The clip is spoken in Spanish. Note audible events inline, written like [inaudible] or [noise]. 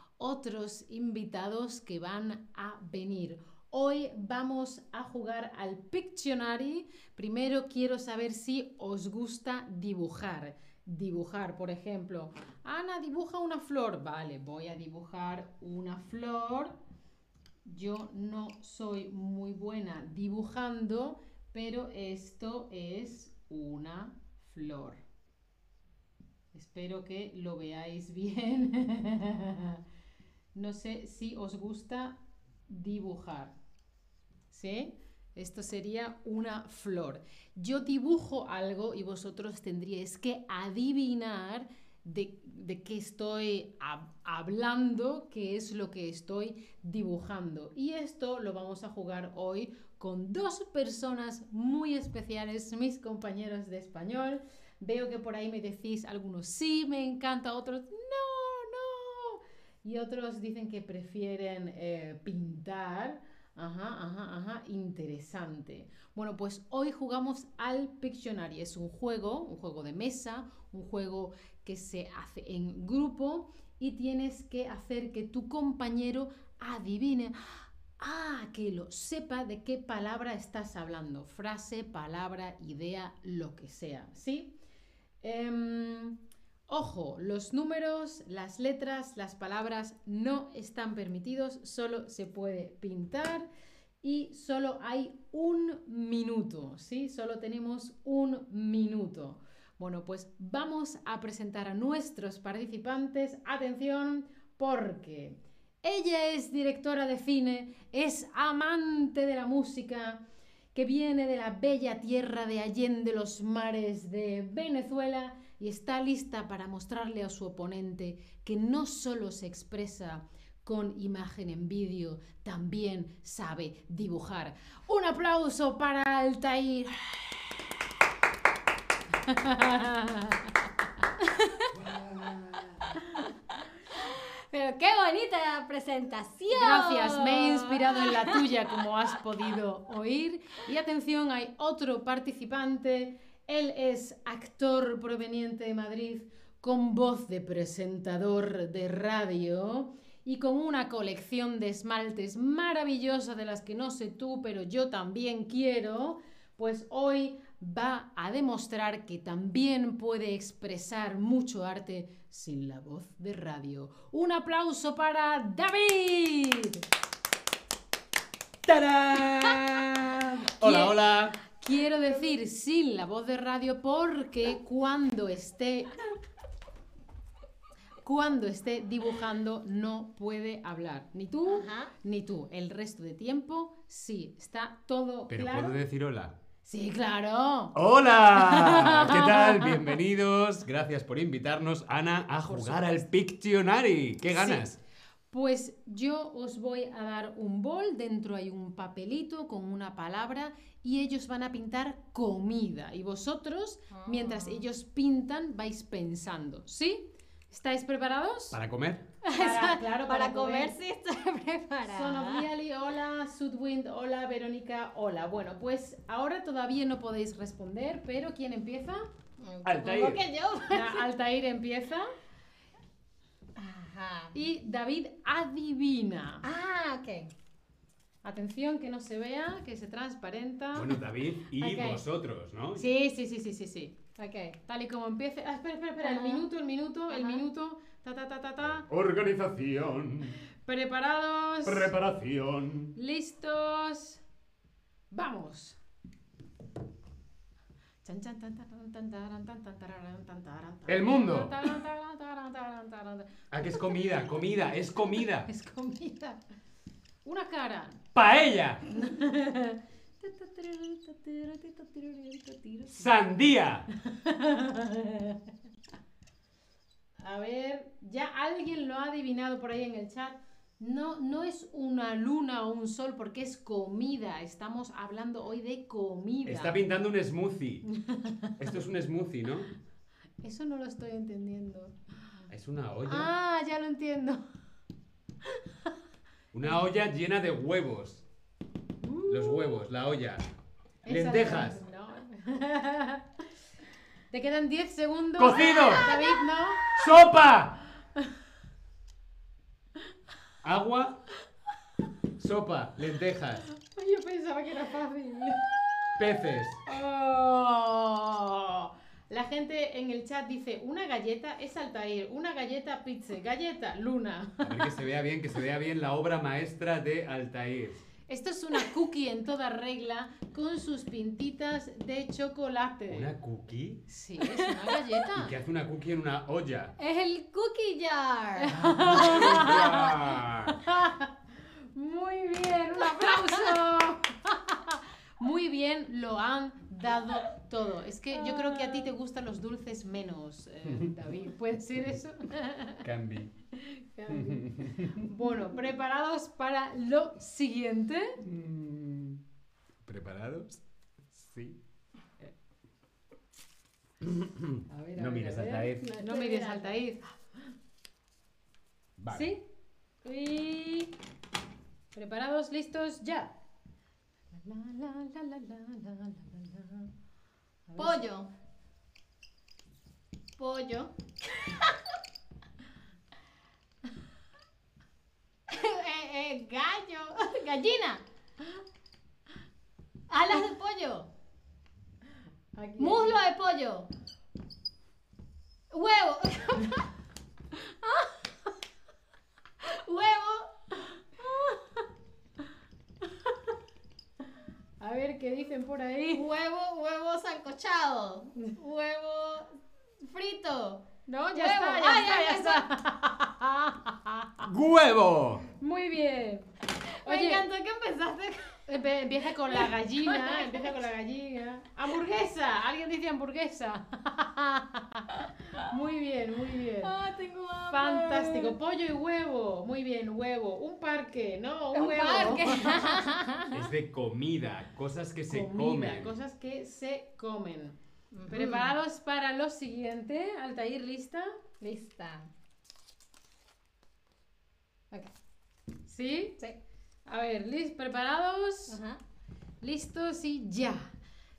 otros invitados que van a venir. Hoy vamos a jugar al Pictionary. Primero quiero saber si os gusta dibujar. Dibujar, por ejemplo, Ana dibuja una flor. Vale, voy a dibujar una flor. Yo no soy muy buena dibujando, pero esto es una flor. Espero que lo veáis bien. [laughs] no sé si os gusta dibujar. ¿Sí? Esto sería una flor. Yo dibujo algo y vosotros tendríais que adivinar de, de qué estoy hab- hablando, qué es lo que estoy dibujando. Y esto lo vamos a jugar hoy con dos personas muy especiales, mis compañeros de español. Veo que por ahí me decís algunos sí, me encanta, otros no, no. Y otros dicen que prefieren eh, pintar. Ajá, ajá, ajá, interesante. Bueno, pues hoy jugamos al Pictionary. Es un juego, un juego de mesa, un juego que se hace en grupo y tienes que hacer que tu compañero adivine. Ah, que lo sepa de qué palabra estás hablando. Frase, palabra, idea, lo que sea, ¿sí? Em, ojo, los números, las letras, las palabras no están permitidos, solo se puede pintar y solo hay un minuto, ¿sí? Solo tenemos un minuto. Bueno, pues vamos a presentar a nuestros participantes. Atención, porque ella es directora de cine, es amante de la música, que viene de la bella tierra de Allende los Mares de Venezuela y está lista para mostrarle a su oponente que no solo se expresa con imagen en vídeo, también sabe dibujar. Un aplauso para Altair. Pero qué bonita presentación. Gracias, me he inspirado en la tuya, como has podido oír. Y atención, hay otro participante. Él es actor proveniente de Madrid, con voz de presentador de radio y con una colección de esmaltes maravillosa de las que no sé tú, pero yo también quiero. Pues hoy va a demostrar que también puede expresar mucho arte sin la voz de radio. Un aplauso para David. ¡Tarán! ¿Quién? Hola, hola. Quiero decir sin la voz de radio porque cuando esté cuando esté dibujando no puede hablar, ni tú Ajá. ni tú. El resto de tiempo sí, está todo Pero claro. puedo decir hola. Sí, claro. [laughs] ¡Hola! ¿Qué tal? Bienvenidos. Gracias por invitarnos, Ana, a Por jugar al Pictionary. ¿Qué ganas? Pues yo os voy a dar un bol, dentro hay un papelito con una palabra y ellos van a pintar comida. Y vosotros, mientras Ah. ellos pintan, vais pensando. ¿Sí? ¿Estáis preparados? ¿Para comer? [laughs] Para, claro, para para comer comer. sí estoy [laughs] preparada. Son of Viali, hola, Sudwind, hola, Verónica, hola. Bueno, pues ahora todavía no podéis responder, pero ¿quién empieza? Altair. Supongo que yo. Ya, [laughs] Altair empieza Ajá. y David adivina. Ah, ok. Atención, que no se vea, que se transparenta. Bueno, David y Ah. Ok. vosotros, ¿no? Sí, sí, sí, sí, sí, sí. Ok. Tal y como empiece. Ah, espera, espera, espera. El Ajá. minuto, el minuto, el Ajá. minuto. Ta, ta, ta, ta, ta. Organización, Preparados. preparación. listos. Vamos. Chan, chan, tan, tan, tan, tan, taran, tan, tan, tararán, tan, taran, tan, El mundo. taran, taran, taran, taran, taran. Ah, que es comida, comida, es comida. Es comida. Una cara. Paella, sandía. A ver, ya alguien lo ha adivinado por ahí en el chat. No, no es una luna o un sol porque es comida. Estamos hablando hoy de comida. Está pintando un smoothie. Esto es un smoothie, ¿no? Eso no lo estoy entendiendo. Es una olla. Ah, ya lo entiendo. Una olla llena de huevos. Los huevos, la olla. Esa Lentejas. no, no. [laughs] Te quedan 10 segundos. ¡Cocido! David, no. ¡Sopa! Agua. Sopa. Lentejas. Ay, yo pensaba que era fácil. Peces. Oh. La gente en el chat dice, una galleta es Altair, una galleta pizza, galleta luna. A ver que se vea bien, que se vea bien la obra maestra de Altair. Esto es una cookie en toda regla con sus pintitas de chocolate. ¿Una cookie? Sí, es una ¿Y qué galleta. hace una cookie en una [laughs] olla? Es el cookie jar. [laughs] ¡Ah! Muy bien, un aplauso. [laughs] Muy bien, lo han dado todo. Es que yo creo que a ti te gustan los dulces menos, eh, [laughs] David. ¿Puede ser eso? Cambi. Bueno, preparados para lo siguiente. Mm, ¿Preparados? Sí. A ver, a No ver, mires, a ver. Altair. No mires Altair. Vale. ¿Sí? Y... Preparados, listos, ya. La, la, la, la, la, la, la, la. A ver Pollo. Pollo. [laughs] Eh, eh, gallo. [laughs] Gallina. Alas de pollo. si- aquí- Muslo de pollo. Huevo. [laughs] Huevo. A ver qué dicen por ahí. Huevo, huevo sancochado. Huevo frito. No, ya Huevo. está, ya Ah, está, ya ya está. ¡Huevo! Muy bien. Me Oye, encantó que empezaste. empe- empieza con la [laughs] gallina, empieza con la gallina. Hamburguesa, alguien dice hamburguesa. [laughs] Muy bien, muy bien. Ah, tengo hambre. Fantástico, pollo y huevo. Muy bien, huevo. Un parque, ¿no? Un, Un huevo. [laughs] parque. [laughs] Es de comida, cosas que se Comida, comen. Cosas que se comen. ¿Preparados para lo siguiente? Altair, ¿lista? Lista. Ok, ¿Sí? sí. A ver, ¿lis ¿preparados? Ajá. Listos y ya.